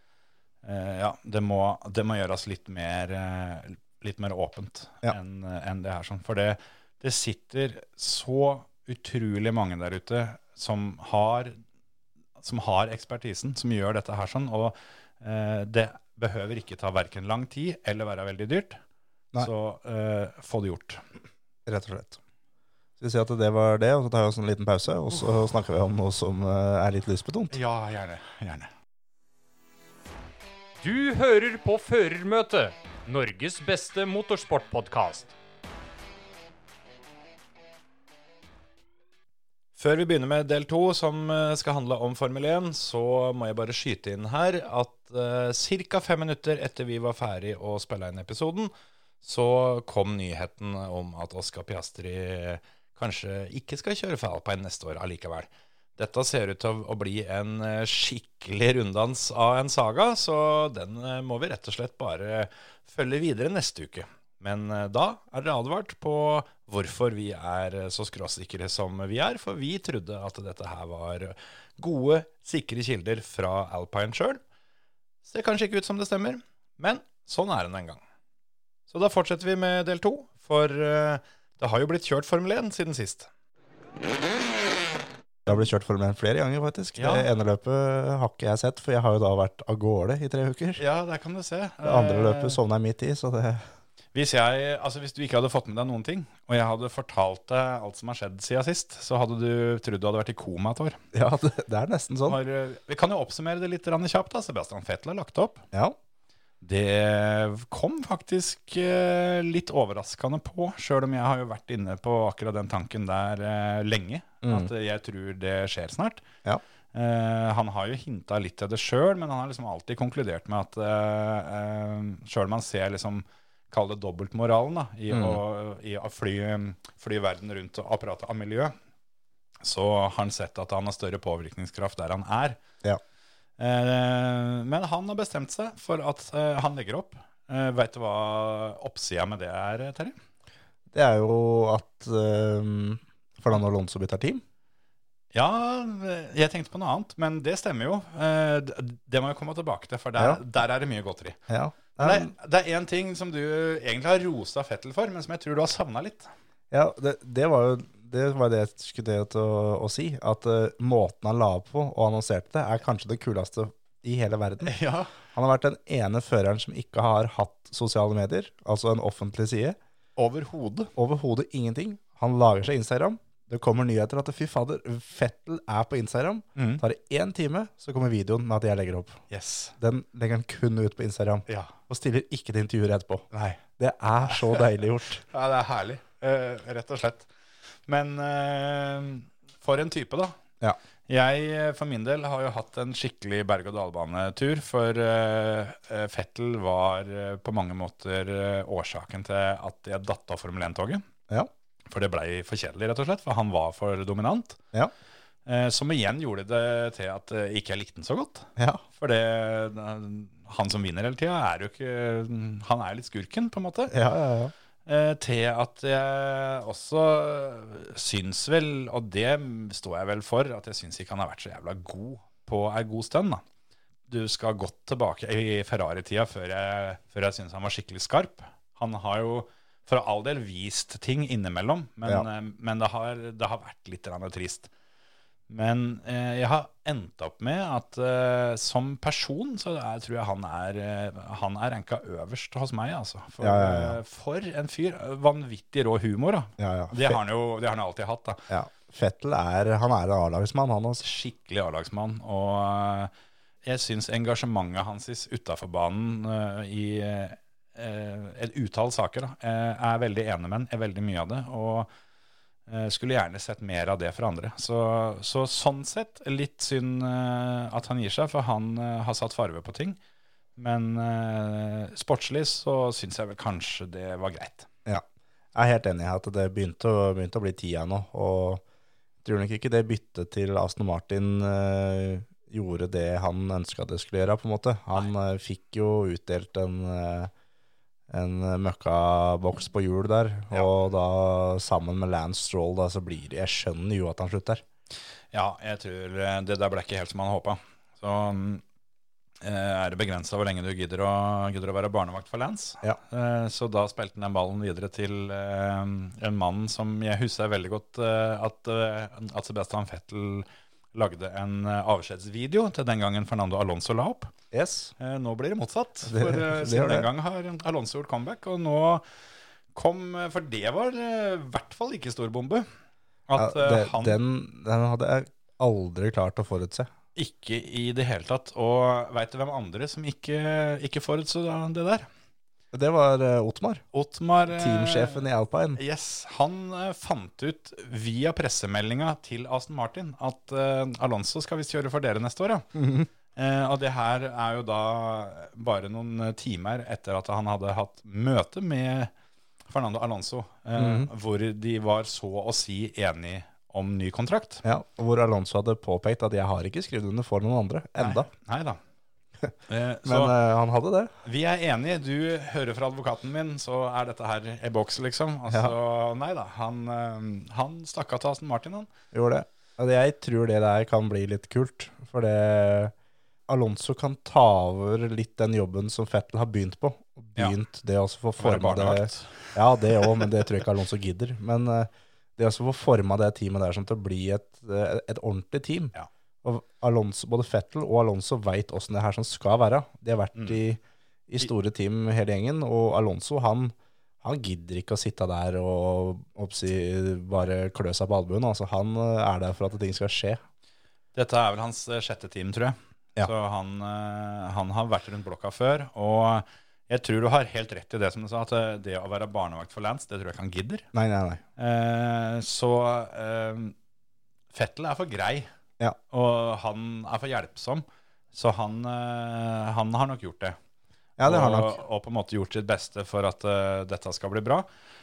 eh, ja, det må, det må gjøres litt mer, eh, litt mer åpent Ja. enn enn det her. Sånn. For det, det sitter så utrolig mange der ute som har, som har ekspertisen, som gjør dette her sånn. Og eh, det behøver ikke ta verken lang tid eller være veldig dyrt. Nei. Så eh, få det gjort. Rett og slett. Skal vi si at det var det, og så tar vi oss en liten pause, og så snakker vi om noe som eh, er litt lystbetont. Ja, gjerne. gjerne. Du hører på Førermøtet, Norges beste motorsportpodkast. Før vi begynner med del to, som eh, skal handle om Formel 1, så må jeg bare skyte inn her at eh, ca. fem minutter etter vi var ferdig å spille inn episoden, så kom nyheten om at Oscar Piastri kanskje ikke skal kjøre for alpine neste år allikevel. Dette ser ut til å bli en eh, skikkelig runddans av en saga, så den eh, må vi rett og slett bare følge videre neste uke. Men eh, da er dere advart på hvorfor vi er eh, så skråsikre som vi er, for vi trodde at dette her var gode, sikre kilder fra Alpine sjøl. Ser kanskje ikke ut som det stemmer, men sånn er det nå en gang. Så da fortsetter vi med del to, for eh, det har jo blitt kjørt Formel 1 siden sist. Det har blitt kjørt Formel 1 flere ganger, faktisk. Ja. Det ene løpet har ikke jeg sett, for jeg har jo da vært av gårde i tre uker. Ja, der kan du se. Det Eh. andre løpet sovna jeg midt i, så det Hvis, jeg, altså hvis du ikke hadde fått med deg noen ting, og jeg hadde fortalt deg alt som har skjedd siden sist, så hadde du trodd du hadde vært i koma et år. Ja, det, det er nesten sånn. har, eh, vi kan jo oppsummere det litt grann kjapt. da. Sebastian Vettel har lagt opp. Ja. Det kom faktisk eh, litt overraskende på, sjøl om jeg har jo vært inne på akkurat den tanken der eh, lenge. At eh, jeg tror det skjer snart. Ja. Eh, han har jo hinta litt til det sjøl, men han har liksom alltid konkludert med at eh, eh, sjøl om han ser liksom Kall det dobbeltmoralen da, i, Mm. å, i å fly, fly verden rundt og prate om miljø, så har han sett at han har større påvirkningskraft der han er. Ja. Eh, men han har bestemt seg for at eh, han legger opp. Eh, Veit du hva oppsida med det er, Terje? Det er jo at um, Fernando Alonso bytter team. Ja, jeg tenkte på noe annet, men det stemmer jo. Eh, d- Det må jeg komme tilbake til, for der, Ja. der er det mye godteri. Ja. Det er, det er én ting som du egentlig har rosa Fettel for, men som jeg tror du har savna litt. ja det, det var jo det, var det jeg skulle til å, å si. At eh, måten han la opp på og annonserte det, er kanskje det kuleste i hele verden. Ja, Han har vært den ene føreren som ikke har hatt sosiale medier, altså en offentlig side. Overhodet. Overhodet ingenting. Han lager seg Instagram. Det kommer nyheter at fy fader, Fettel er på Instagram. Mm. Tar det én time, så kommer videoen med at jeg legger opp. Yes. Den legger han kun ut på Instagram. Ja. Og stiller ikke til intervjuer etterpå. Nei. Det er så deilig gjort. Ja, det er herlig, eh, rett og slett. Men eh, for en type, da. Ja. Jeg eh, for min del har jo hatt en skikkelig berg-og-dal-bane-tur, for eh, eh, Fettel var eh, på mange måter eh, årsaken til at jeg datt av Formel 1-toget. Ja. For det blei for kjedelig, rett og slett, for han var for dominant. Ja. Eh, som igjen gjorde det til at eh, ikke jeg likte den så godt. Ja. For det, eh, han som vinner hele tida, er jo ikke mm, Han er litt skurken, på en måte. Ja, ja, ja. Eh, til at jeg også syns vel, og det står jeg vel for, at jeg syns ikke han har vært så jævla god på ei god stund. da. Du skal godt tilbake i Ferrari-tida før jeg, før jeg syns han var skikkelig skarp. Han har jo for all del vist ting innimellom, men, Ja. eh, men det, har, det har vært litt grann trist. Men eh, jeg har endt opp med at eh, som person så er, tror jeg han er, eh, han er ranka øverst hos meg, altså. For, Ja, ja, ja. eh, for en fyr. Vanvittig rå humor, da. ja, ja. Det har han jo det har han alltid hatt, da. Fe- ja. Fettel er, han er en A-lagsmann, han også. Skikkelig A-lagsmann. Og eh, jeg syns engasjementet hans utafor banen eh, i eh, et utall saker da, eh, er veldig enig med ham, er veldig mye av det. Og eh, skulle gjerne sett mer av det fra andre. Så, så sånn sett litt synd eh, at han gir seg, for han eh, har satt farve på ting. Men eh, sportslig så syns jeg vel kanskje det var greit. Ja. Jeg er helt enig i at det begynte å, begynte å bli tida nå, og jeg tror nok ikke det byttet til Aston Martin eh, gjorde det han ønska det skulle gjøre, på en måte. Han eh, fikk jo utdelt en, eh, en eh, møkkaboks på hjul der. Og da sammen med Lance Stroll, da, så blir det Jeg skjønner jo at han slutter. Ja, jeg tror eh, det der ble ikke helt som han håpa. Så mm, eh, er det begrensa hvor lenge du gidder å, gidder å være barnevakt for Lance. Ja. Eh, Så da spilte han den ballen videre til eh, en mann som jeg husker veldig godt eh, at, eh, at Sebastian Fettel lagde en eh, avskjedsvideo til den gangen Fernando Alonso la opp. Yes. Eh, Nå blir det motsatt. Det- For eh, det gjør siden det. den gang har Alonso gjort comeback, og nå kom eh, For det var eh, i hvert fall ikke stor bombe. At ja, eh, det, han den, den hadde jeg aldri klart å forutse. ikke i det hele tatt Og veit du hvem andre som ikke, ikke forutså det der? Det var eh, Otmar, Otmar eh, teamsjefen i Alpine. Yes, Han eh, fant ut via pressemeldinga til Aston Martin at eh, Alonso skal visst kjøre for dere neste år, ja. Mhm. Eh, og det her er jo da bare noen eh, timer etter at han hadde hatt møte med Fernando Alonso, eh, Mhm. hvor de var så å si enige om ny kontrakt. Ja, hvor Alonso hadde påpekt at 'jeg har ikke skrevet under for noen andre'. Enda. Nei da. Eh, så- Men eh, han hadde det. Vi er enige. Du hører fra advokaten min, så er dette her i boks, liksom. Altså, Nei da. Han, eh, han stakk av til Aston Martin, han. Gjorde det. Altså, Jeg tror det der kan bli litt kult, for det Alonso kan ta over litt den jobben som Fettel har begynt på. og Ja. Begynt det også for å For forme det barnevakt. Ja, det òg, men det tror jeg ikke Alonso gidder. Men eh, det også å få forma det teamet der som til å bli et, eh, et ordentlig team. Ja. Og Alonso, både Fettel og Alonso veit åssen det her som skal være. De har vært Mm. i, i store team hele gjengen, og Alonso han, han gidder ikke å sitte der og oppsi, bare klø seg på albuen. Altså, han eh, er der for at ting skal skje. Dette er vel hans eh, sjette team, tror jeg. Ja. Så han, eh, han har vært rundt blokka før. Og jeg tror du har helt rett i det som du sa, at eh, det å være barnevakt for Lance, det tror jeg ikke han gidder. Nei, nei, nei. Eh, så eh, Fettel er for grei, Ja. og han er for hjelpsom. Så han, eh, han har nok gjort det. Ja, det har han nok. og, og på en måte gjort sitt beste for at eh, dette skal bli bra.